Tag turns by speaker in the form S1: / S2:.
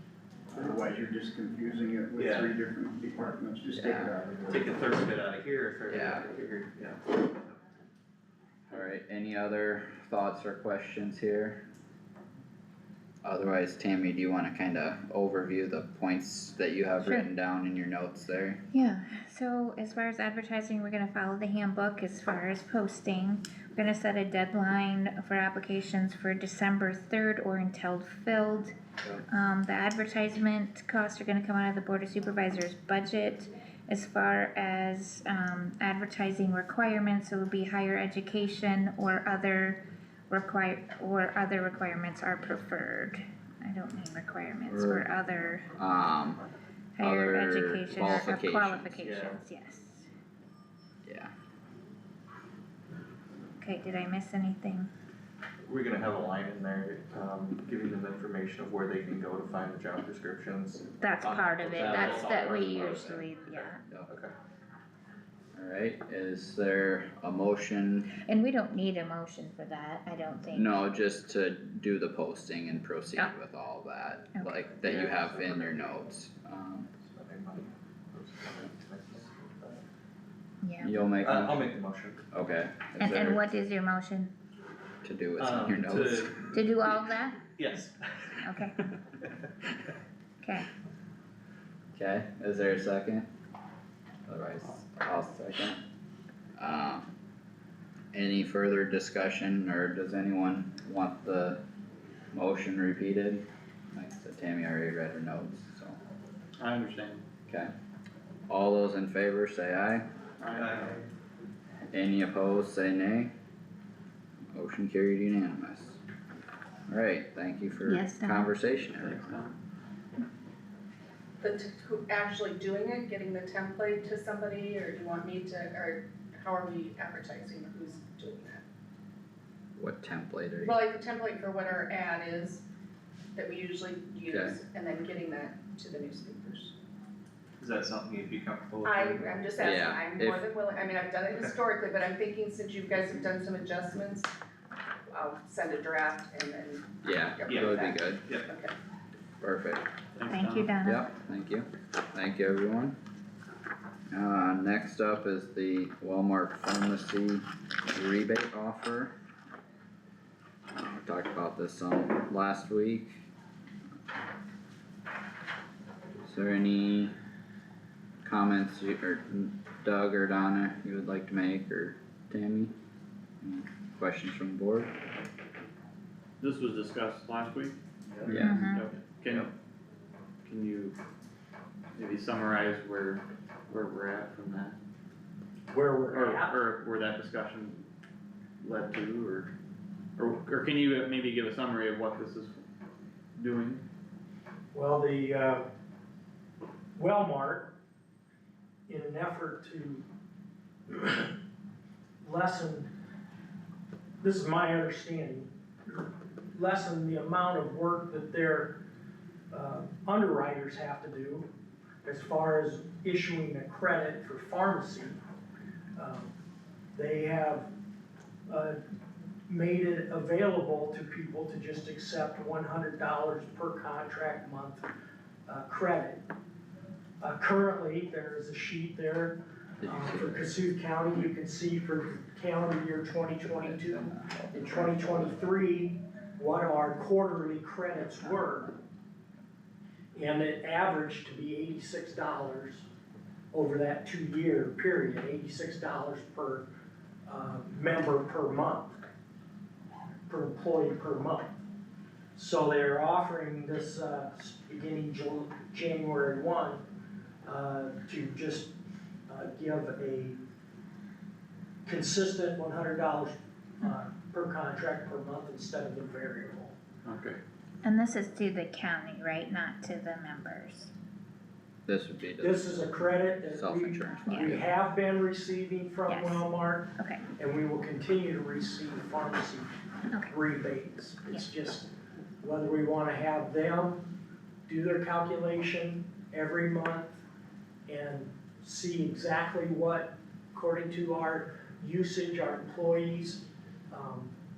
S1: Otherwise, you're just confusing it with
S2: Yeah.
S1: three different departments, just take it out.
S2: Take a third of it out of here, a third of it
S3: Yeah.
S2: out of here, yeah.
S3: Alright, any other thoughts or questions here? Otherwise, Tammy, do you wanna kinda overview the points that you have
S4: Sure.
S3: written down in your notes there?
S4: Yeah, so as far as advertising, we're gonna follow the handbook as far as posting. We're gonna set a deadline for applications for December third or until filled. Um, the advertisement costs are gonna come out of the board of supervisors budget. As far as, um, advertising requirements, it would be higher education or other require, or other requirements are preferred. I don't mean requirements, or other.
S3: Um, Other
S4: Higher education or- or
S3: qualifications,
S4: qualifications, yes.
S3: yeah,
S4: Okay, did I miss anything?
S2: We're gonna have a line in there, um, giving them information of where they can go to find the job descriptions.
S4: That's
S2: Uh,
S4: part of it,
S2: that-
S4: that's
S2: that's
S4: that
S2: all
S4: we
S2: part of it.
S4: usually, yeah.
S2: Okay.
S3: alright, is there a motion?
S4: And we don't need a motion for that, I don't think.
S3: No, just to do the posting and proceed
S4: Yeah.
S3: with all that,
S4: Okay.
S3: like, that you have in your notes. Um,
S2: Spending money.
S4: Yeah,
S3: you'll make,
S2: Uh, I'll
S3: one?
S2: make the motion.
S3: okay, is
S4: and, and
S3: there
S4: what is your motion?
S3: to do it's in
S2: Um,
S3: your notes?
S2: to-
S4: To do all of that?
S2: Yes.
S4: Okay, okay,
S3: Okay, is there a second? Otherwise, I'll second. Um, any further discussion, or does anyone want the motion repeated? Like I said, Tammy already read her notes, so,
S5: I understand.
S3: okay. All those in favor say aye,
S2: Uh,
S3: any opposed say nay. Motion carried unanimous. Alright, thank you for
S4: Yes, Don.
S3: conversation,
S5: Thanks,
S3: everyone.
S5: Tom.
S6: the, t- who actually doing it, getting the template to somebody, or do you want me to, or how are we advertising who's doing that?
S3: What template are you?
S6: Well, like the template for what our ad is, that we usually use, and then getting that to the newspapers.
S2: Is that something you'd be comfortable with?
S6: I,
S2: doing?
S6: I'm just asking,
S3: Yeah,
S6: I'm
S3: if-
S6: more than willing, I mean, I've done it
S2: Okay.
S6: historically, but I'm thinking since you guys have done some adjustments, I'll send a draft and then,
S3: Yeah, that
S6: Yeah.
S3: would be good,
S6: okay.
S3: perfect.
S5: Thanks,
S4: thank you,
S5: Tom.
S4: Donna.
S3: Yep, thank you, thank you everyone. Uh, next up is the Walmart pharmacy rebate offer. Uh, we talked about this some last week. Is there any comments you, or Doug or Donna you would like to make, or Tammy? Any Questions from the board?
S5: This was discussed last week.
S7: Uh,
S3: Yeah.
S4: Mhm.
S5: Yep. Can, can you maybe summarize where, where we're at from that?
S7: where we're
S5: Or,
S7: at.
S5: or where that discussion led to, or, or, or can you maybe give a summary of what this is doing?
S7: Well, the, uh, Wellmark, in an effort to lessen, this is my understanding, lessen the amount of work that their, uh, underwriters have to do as far as issuing a credit for pharmacy. Um, They have, uh, made it available to people to just accept one hundred dollars per contract month uh, credit. Uh, Currently, there is a sheet there
S3: Did
S7: uh,
S3: you
S7: for
S3: see
S7: Cassuth County, you can see for calendar year twenty
S3: that?
S7: twenty-two in twenty twenty-three, what our quarterly credits were. And it averaged to be eighty-six dollars over that two-year period, eighty-six dollars per, uh, member per month, per employee per month. So they're offering this, uh, s- beginning Ju- January one, uh, to just, uh, give a consistent one hundred dollars uh, per contract per month instead of the variable.
S5: Okay,
S4: And this is to the county, right, not to the members?
S3: This would be
S7: This
S3: the
S7: is a credit that we,
S3: self-insurance.
S7: we have been receiving from
S4: Yes.
S7: Wellmark.
S4: Okay.
S7: And we will continue to receive pharmacy
S4: Okay.
S7: rebates. It's just whether we wanna have them do their calculation every month and see exactly what, according to our usage, our employees, um,